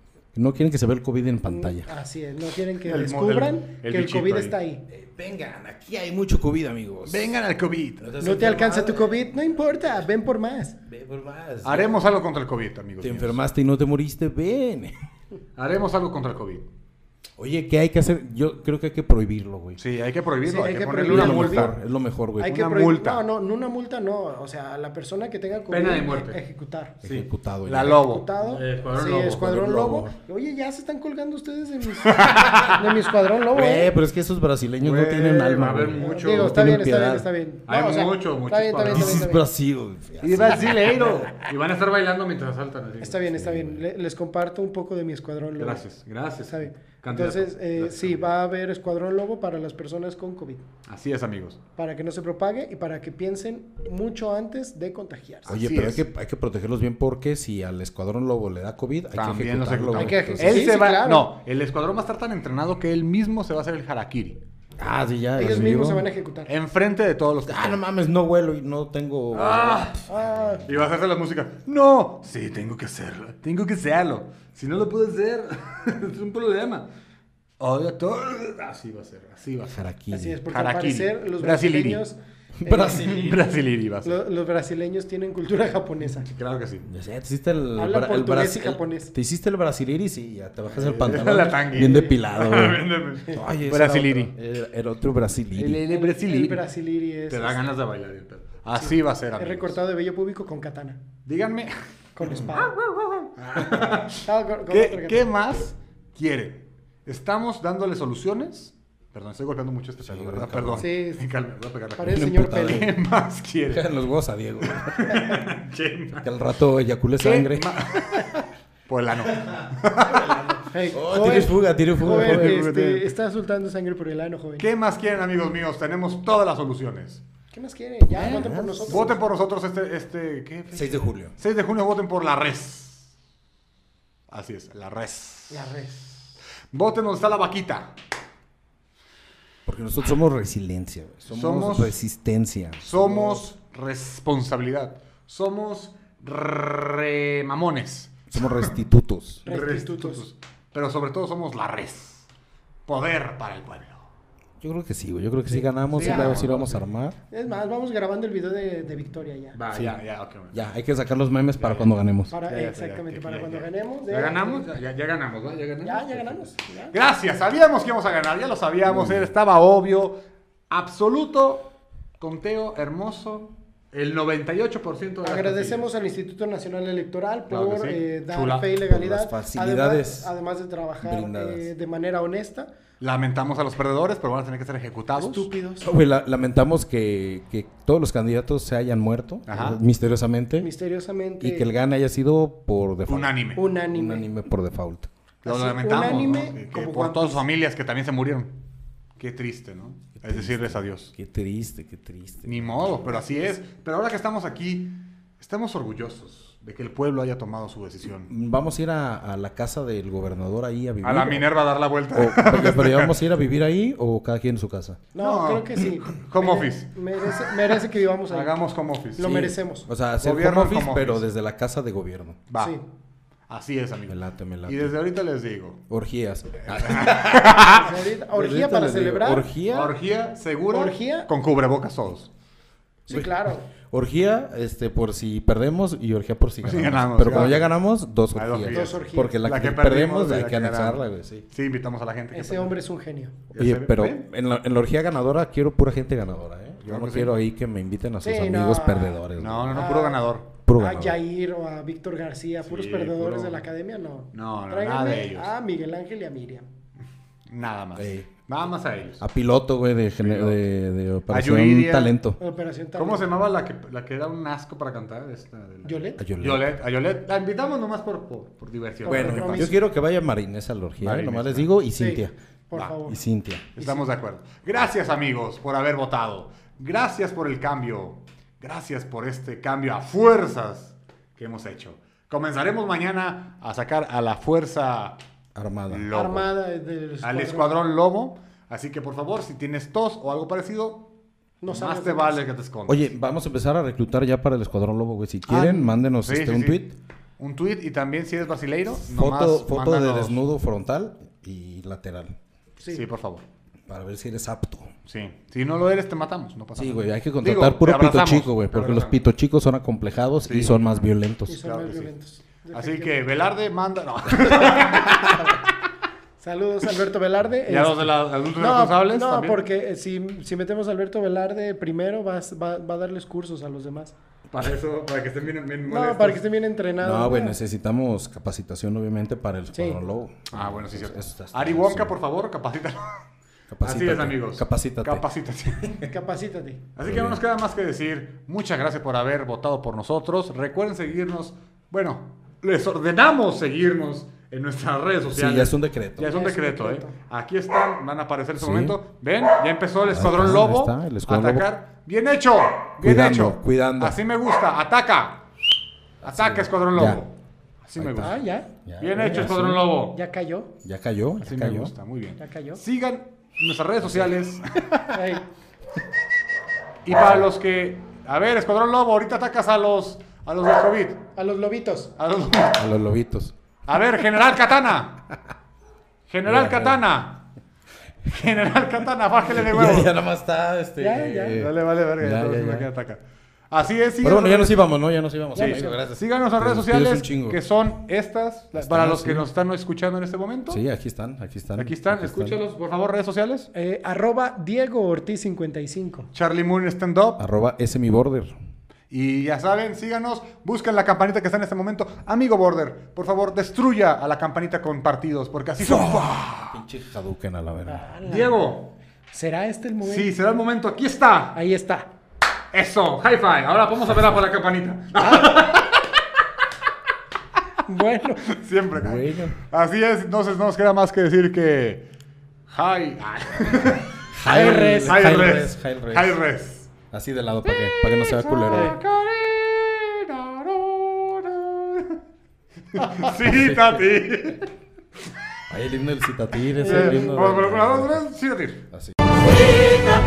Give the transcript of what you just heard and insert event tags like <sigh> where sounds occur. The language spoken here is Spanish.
No quieren que se vea el COVID en pantalla. Así es, no quieren que El mo- descubran el- el que el bichito COVID ahí. está ahí. Eh, vengan, aquí hay mucho COVID, amigos. Vengan al COVID. No te alcanza tu COVID, no importa, ven por más. Haremos algo contra el COVID, amigos. Ah, Te míos. enfermaste y no te moriste, ven. Haremos algo contra el COVID. Oye, ¿qué hay que hacer? Yo creo que hay que prohibirlo, güey. Sí, hay que prohibirlo. Sí, hay, hay que, que ponerle es una lo prohibirlo. multa. mejor, es lo mejor, güey. Hay una que prohibir- multa. No, no, no, una multa no. O sea, a la persona que tenga COVID. Pena de muerte. Ejecutar. Sí. Ejecutado, La ya. lobo. Ejecutado. Eh, Escuadrón sí, Lobo. Escuadrón Escuadrón Lobo. Lobo. Oye, ya se están colgando ustedes de, mis, <laughs> de mi Escuadrón Lobo. Güey, ¿eh? pero es que esos brasileños Güey, no tienen va a alma. haber güey. mucho- Digo, está no bien, tienen está bien, piedad. está bien. Hay mucho, mucho Está bien, está escuadrón. bien, está bien, This is está bien. Brasil. <laughs> güey. Y <laughs> brasileiro. Y van a estar bailando mientras asaltan. así. Está bien, está bien. Le- les comparto un poco de mi Escuadrón Lobo. Gracias, gracias. Está bien. candidato. Entonces, eh, Gracias, sí, candidato. va a haber Escuadrón Lobo para las personas con COVID. Así es, amigos. Para que no se propague y para que piensen mucho antes de contagiarse. Oye, Así pero hay es. que, hay que protegerlos bien porque si al escuadrón lobo le da COVID, hay que También los ejecutarlo. ejecutamos. güey. Hay que Entonces- Él Sí, se sí, va. claro. No, el escuadrón va a estar tan entrenado que él mismo se va a hacer el harakiri. Ah, sí, ya. Ellos en vivo. mismos se van a ejecutar. Enfrente de todos los que Ah, no están. mames, no vuelo y no tengo... Ah, Y vas a hacer la música. ¡No! Sí, tengo que hacerlo. Tengo que hacerlo. Si no lo puedo hacer, <laughs> es un problema. Odio a todos. Así va a ser, así va a ser. Harakiri. así es, porque Harakiri. al parecer los Brasiliri. brasileños, <laughs> eh, Brasiliri. Brasiliri va a ser. lo- los brasileños tienen cultura japonesa. Claro que sí. <laughs> Ya sé, te hiciste el, Habla bra- el portugués y bras- japonés. Te hiciste el brasileiris y ya te bajas el pantalón. La tangui. <laughs> bien depilado. güey. Véndeme. Ay, ese Brasiliri. era otro- Era, era otro brasiliri. <laughs> el El brasiliri es, Te da es- ganas de bailar. el pedo. Así va a ser, es amigos. recortado de vello público con katana, Díganme, con espada. <laughs> Ah, con- con Mm. ¿qué, otra qué katana. más quieren? ¿Estamos dándole soluciones? Perdón, estoy golpeando mucho este pelo, ¿verdad? Perdón. Sí, <laughs> sí. Calma, voy a pegar la Parece Una señor putada. Pele. ¿Qué más quieren? Déjale los huevos <laughs> a Diego. ¿Qué más? que al rato eyacule sangre. Por el ano. Hey, Oh, joven, tienes fuga, tienes fuga. joven, joven. este, está soltando sangre por el ano, joven. ¿Qué, ¿Qué más quieren, amigos míos? Tenemos todas las soluciones. más quieren? Ya, voten por nosotros. ¿Eh? Voten por nosotros este... este ¿qué? 6 de julio. 6 de junio voten por la res. Así es, la res. La red. Voten donde está la vaquita. Porque nosotros somos resiliencia. güey. Somos, Somos- resistencia. Somos responsabilidad. Somos remamones. Somos restitutos. Restitutos. Pero sobre todo somos la res. Poder para el pueblo. Yo creo que sí, güey. Yo creo que sí ganamos. Sí Sí, la ganamos, sí lo vamos a armar. Es más, vamos grabando el video de, de Victoria ya. Va, ya, ya, ok. Ya, hay que sacar los memes para cuando ganemos. Para, Ya, ya, exactamente, ya, para ya, cuando ya. ganemos. ¿Ya de- ganamos? Ya, ya- ya ganamos, ¿va? ¿Ya ganamos? Ya, ya ganamos. ya. Gracias, sabíamos que íbamos a ganar, ya lo sabíamos, eh, estaba obvio. Absoluto, conteo hermoso, el 98% de las Agradecemos al Instituto Nacional Electoral Claro por que sí. eh, dar Chula. fe y Por legalidad. las facilidades Además, además de trabajar brindadas. eh, de manera honesta. casillas. Lamentamos a los perdedores, pero van a tener que ser ejecutados. Estúpidos. Güey, la- lamentamos que, que todos los candidatos se hayan muerto Ajá. eh, misteriosamente Misteriosamente. y que el gane haya sido por default. Unánime. Unánime. Unánime por default. Lo Así, lamentamos, unánime, ¿no? Que- que como por guantes. todas sus familias que también se murieron. Qué triste, ¿no? Qué es decirles adiós. Qué triste, qué triste. Ni modo, pero así es. Pero ahora que estamos aquí, estamos orgullosos de que el pueblo haya tomado su decisión. Vamos a ir a, a la casa del gobernador ahí a vivir. A la ¿o? Minerva a dar la vuelta. O- <laughs> pero, pero ya vamos a ir a vivir ahí o cada quien en su casa. No, No. creo que sí. <laughs> Home Mere- office. Merece, merece que vivamos ahí. pues, Hagamos como office. Lo merecemos. O sea, hacer Gobierno home y office, home pero office. desde la casa de gobierno. Va. Sí. Así es, amigo. Me late, me late. Y desde ahorita les digo. Orgías. Eh, Ahorita- Ahorita Orgía para les digo, celebrar. Orgía. Orgía segura. Orgía. Con cubrebocas todos. Sí, claro. Orgía, este, por si perdemos y orgía por si Por ganamos. si ganamos, Pero claro. cuando ya ganamos, dos Hay orgías. dos orgías. Dos orgías. Porque la, que, perdemos hay que anexarla, ganamos. güey, sí. Sí, invitamos a la gente. que Ese hombre es un genio. Oye, Ese- pero ¿Eh? en la, en la orgía ganadora quiero pura gente ganadora, ¿eh? Yo Claro no que sí. quiero ahí que me inviten a sus Sí, amigos no. perdedores. No, güey. no, Ah. no, puro ganador. Puro a ganador. Jair o a Víctor García, puros Sí, perdedores puro- de la academia, no. No, no, Tráiganme nada de ellos. A Miguel Ángel y a Miriam. Nada más. Sí. Nada más a ellos. A piloto, güey, de, gene- de, de operación Yuridia. talento. Operación Talento. ¿Cómo se llamaba la que, la que era un asco para cantar? Esta de la- ¿Yolette? A Yolette. Yolette. A Yolette. La invitamos nomás por, por, por diversión. Bueno, Por Bueno, compromiso. yo quiero que vaya Marinés a la orgía, ¿eh? Marinés, nomás les claro. digo, y Sí, Cintia. por Va, favor. Y Cintia. Estamos de acuerdo. Gracias amigos por haber votado. Gracias por el cambio. Gracias por este cambio a fuerzas que hemos hecho. Comenzaremos mañana a sacar a la fuerza Armada. Lobo, Armada del al escuadrón lobo. Así que por favor, si tienes tos o algo parecido, No más sabes te dónde vale que te escondas. Oye, vamos a empezar a reclutar ya para el Escuadrón Lobo, güey. Si quieren, Ah, mándenos sí, este, sí, un sí. tweet. Un tweet y también si eres brasileiro, Foto, nomás foto de mándanos- desnudo frontal y lateral. Sí. por favor. Para ver si eres apto. Sí. Si no lo eres, te matamos. No pasa Sí, nada. güey, hay que Digo, contratar te puro pito abrazamos, chico, güey, te porque los abrazamos. pito chicos son acomplejados y son más violentos. Y son Claro más que sí. violentos. Así que Velarde manda. No. Saludos, Alberto Velarde. <laughs> ¿Y a Este- los de la- adultos No, responsables? no también? porque eh, si, si metemos a Alberto Velarde primero, vas- va, va a darles cursos a los demás. <laughs> Para eso, para que estén bien, bien No, molestos. para que estén bien entrenados. No, güey, ¿no? necesitamos capacitación, obviamente, para el Escuadrón Lobo. Ah, bueno, sí, cierto. Eso está- está- Ari Wonka, sí. por favor, capacita. <laughs> Así Capacítate, es, amigos. Capacítate. Capacitación. Capacítate. Así que no nos queda más que decir, muchas gracias por haber votado por nosotros. Recuerden seguirnos, bueno, les ordenamos seguirnos en nuestras redes sí, sociales. ya es un decreto. Ya es un Ya es un decreto, ¿eh? decreto. Aquí están, van a aparecer en su Sí. momento. Ven, ya empezó el Escuadrón está, Lobo ahí está, el a Escuadrón Lobo. atacar. Bien hecho, bien Cuidando, hecho. cuidando. Así me gusta, ataca. Ataca, Escuadrón Ya. Lobo. Así me Ah, gusta. ya. Ya, Bien ya, hecho, ya, Escuadrón sí. Lobo. Ya cayó. Ya cayó, ya Así me cayó. gusta, muy bien. Ya cayó. Sigan nuestras redes sociales. Ey, Y para los que. A ver, Escuadrón Lobo, ahorita atacas a los. A los del COVID. a los lobitos. A, los- A los lobitos. a ver, General Katana. General Katana. General Katana, bájale de <laughs> Ya, huevo. ya nada más está, este... Ya, ya. eh, Dale, vale, verga. Ya, entonces ya, me ya. queda atacar. Así es, Pero bueno, ya nos síganos- íbamos, ¿no? Ya nos íbamos. Sí, amigo, sí. gracias. Síganos en Te redes despides un sociales, chingo. que son estas, la- Están, para los que sí. nos están escuchando en este momento. Sí, aquí están, aquí están. Aquí están, escúchalos, por favor, redes sociales. Eh, arroba Diego Ortiz 55. Charlie Moon Stand Up. Arroba ese mi border. Y ya saben, síganos, busquen la campanita que está en este momento. Amigo Border, por favor, destruya a la campanita con partidos, porque así son. Pinche Hadouken a la verga. Diego, ¿Será este el momento? sí, será el momento. Aquí está. Ahí está. <laughs> Eso, hi-fi. Ahora vamos a verla por la campanita. <laughs> Bueno, Siempre. cae. Bueno. Así es, entonces no nos queda más que decir que... <laughs> Hi. High res, Hi high res. res, high res. Hi res. Ah, Así de lado, ¿para que Para que no sea culero. <laughs> Sí, Tati. Ahí el himno del citatir, ese el himno Vamos, del- vamos, vamos, vamos, sí, Tati.